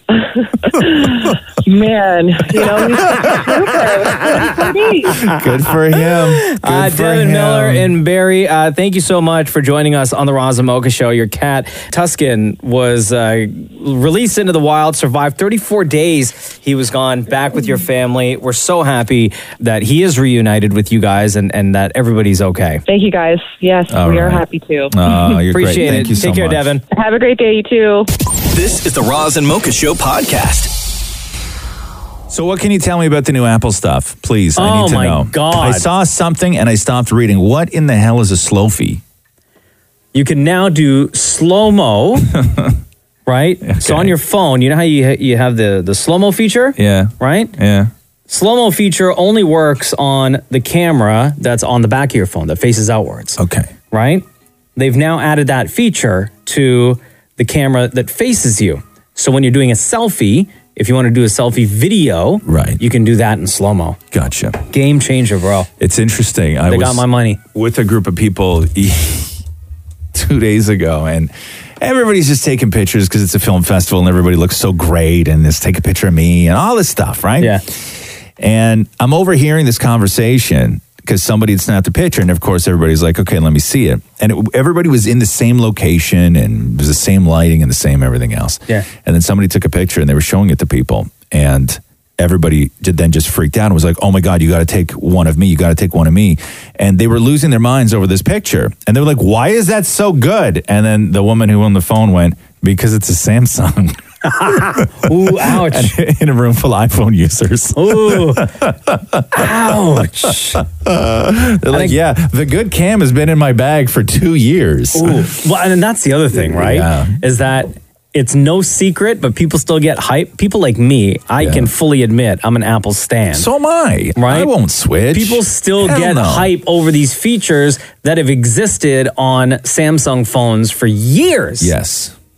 Man, you know, he's a trooper. 34 days. Good for him. Uh, Devin Miller and Barry, uh, thank you so much for joining us on the Roz and Mocha Show. Your cat, Tuscan, was uh, released into the wild, survived 34 days. He was gone back with your family. We're so happy that he is reunited with you guys and, and that everybody's okay. Thank you guys. Yes, All we are right. happy to. Oh, you're great. Appreciate Thank it. you so Take care, much. Devin. Have a great day, you too. This is the Roz and Mocha Show podcast. So, what can you tell me about the new Apple stuff, please? I Oh need to my know. God. I saw something and I stopped reading. What in the hell is a slowfie? You can now do slow mo, right? So on your phone, you know how you you have the the slow mo feature, Yeah. right? Yeah. Slow mo feature only works on the camera that's on the back of your phone that faces outwards. Okay. Right? They've now added that feature to the camera that faces you. So when you're doing a selfie, if you want to do a selfie video, right, you can do that in slow mo. Gotcha. Game changer, bro. It's interesting. I They was got my money with a group of people two days ago, and everybody's just taking pictures because it's a film festival, and everybody looks so great, and just take a picture of me, and all this stuff, right? Yeah. And I'm overhearing this conversation because somebody had snapped a picture, and of course, everybody's like, "Okay, let me see it." And it, everybody was in the same location, and it was the same lighting and the same everything else. Yeah. And then somebody took a picture, and they were showing it to people, and everybody did then just freaked out and was like, "Oh my god, you got to take one of me! You got to take one of me!" And they were losing their minds over this picture, and they were like, "Why is that so good?" And then the woman who owned the phone went, "Because it's a Samsung." Ooh, ouch. In a room full of iPhone users. Ooh. ouch. They're like, yeah, the good cam has been in my bag for two years. Ooh. Well, and that's the other thing, right? Yeah. Is that it's no secret, but people still get hype. People like me, I can fully admit I'm an Apple stan. So am I. Right? I won't switch. People still Hell get no. hype over these features that have existed on Samsung phones for years. Yes.